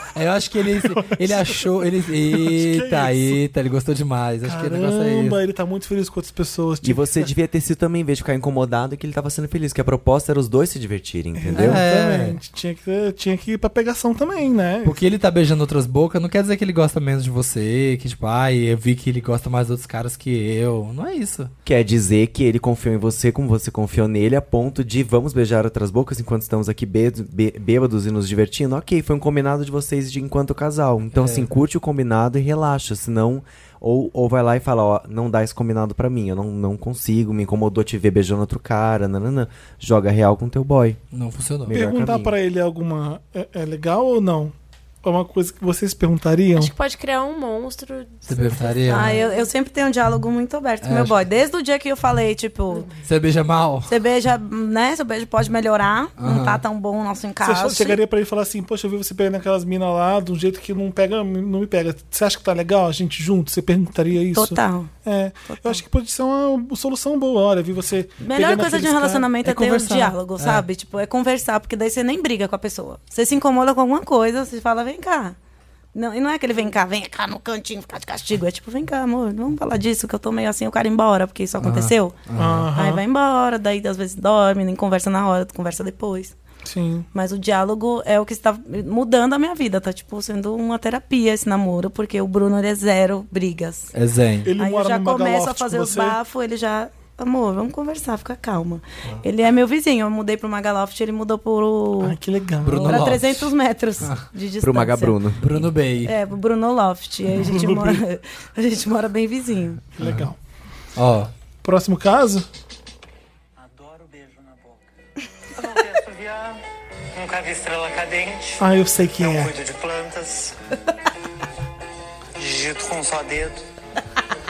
Eu acho que ele, ele achou, ele, eita, eita, ele gostou demais. Acho que o negócio é isso. Caramba, ele tá muito feliz com outras pessoas. E tipo, você devia ter sido também, em vez de ficar incomodado, que ele tava sendo feliz. Que a proposta era os dois se divertirem, entendeu? É. Exatamente. Tinha que, tinha tinha que ir pra pegação também, né? Porque ele tá beijando outras bocas, não quer dizer que ele gosta menos de você, que tipo, ai, eu vi que ele gosta mais dos outros caras que eu. Não é isso. Quer dizer que ele confiou em você como você confiou nele, a ponto de vamos beijar outras bocas enquanto estamos aqui bê bê- bêbados e nos divertindo. Ok, foi um combinado de vocês de enquanto casal. Então, assim, curte o combinado e relaxa. Senão, ou, ou vai lá e fala, ó, não dá esse combinado pra mim, eu não, não consigo, me incomodou te ver beijando outro cara, nananã. Joga real com teu boy. Não funcionou. Melhor Perguntar caminho. pra ele alguma. É, é legal ou não? É uma coisa que vocês perguntariam? Acho que pode criar um monstro. Você perguntaria? Ah, eu, eu sempre tenho um diálogo muito aberto com É, meu acho boy. Desde o dia que eu falei, tipo, Você beija mal? você beija, né? Seu beijo pode melhorar. Aham. Não tá tão bom o nosso Você encaixe. só chegaria pra ele e falar assim, poxa, eu vi você pegando aquelas minas lá de um jeito que não pega, não me pega. Você acha que tá legal a gente junto? Você perguntaria isso? Total. É. Eu acho que pode ser uma solução boa. Olha, vi você. Melhor pegando coisa de um aqueles caras. relacionamento É é, ter um conversar. diálogo, É. sabe? Tipo, é conversar, porque daí você nem briga com a pessoa. Você se incomoda com alguma coisa, você fala, vem cá. Não, e não é aquele vem cá, vem cá no cantinho ficar de castigo. É tipo, vem cá, amor, vamos falar disso, que eu tô meio assim, eu quero ir embora, porque isso aconteceu. Aham. Aí vai embora, daí às vezes dorme, nem conversa na hora, conversa depois. Sim. Mas o diálogo é o que está mudando a minha vida. Tá, tipo, sendo uma terapia esse namoro, porque o Bruno, ele é zero brigas. É zen. Ele Aí eu mora já no Megaloft começo a fazer com os você. bafos, ele já... Amor, vamos conversar, fica calma. Ele é meu vizinho, eu mudei pro Magaloft, ele mudou pro... Ah. Ai, Ah, que Ah, legal. Bruno pra Loft. 300 metros de distância. Pro Maga Bruno. Bruno Bey. É, pro Bruno Loft. E aí a gente, mora, a gente mora bem vizinho. Que legal. Ó. Próximo caso? Adoro beijo na boca. Eu não vi assoviar, nunca vi estrela cadente, Ah, eu sei quem não é. cuido de plantas, digito com um só dedo.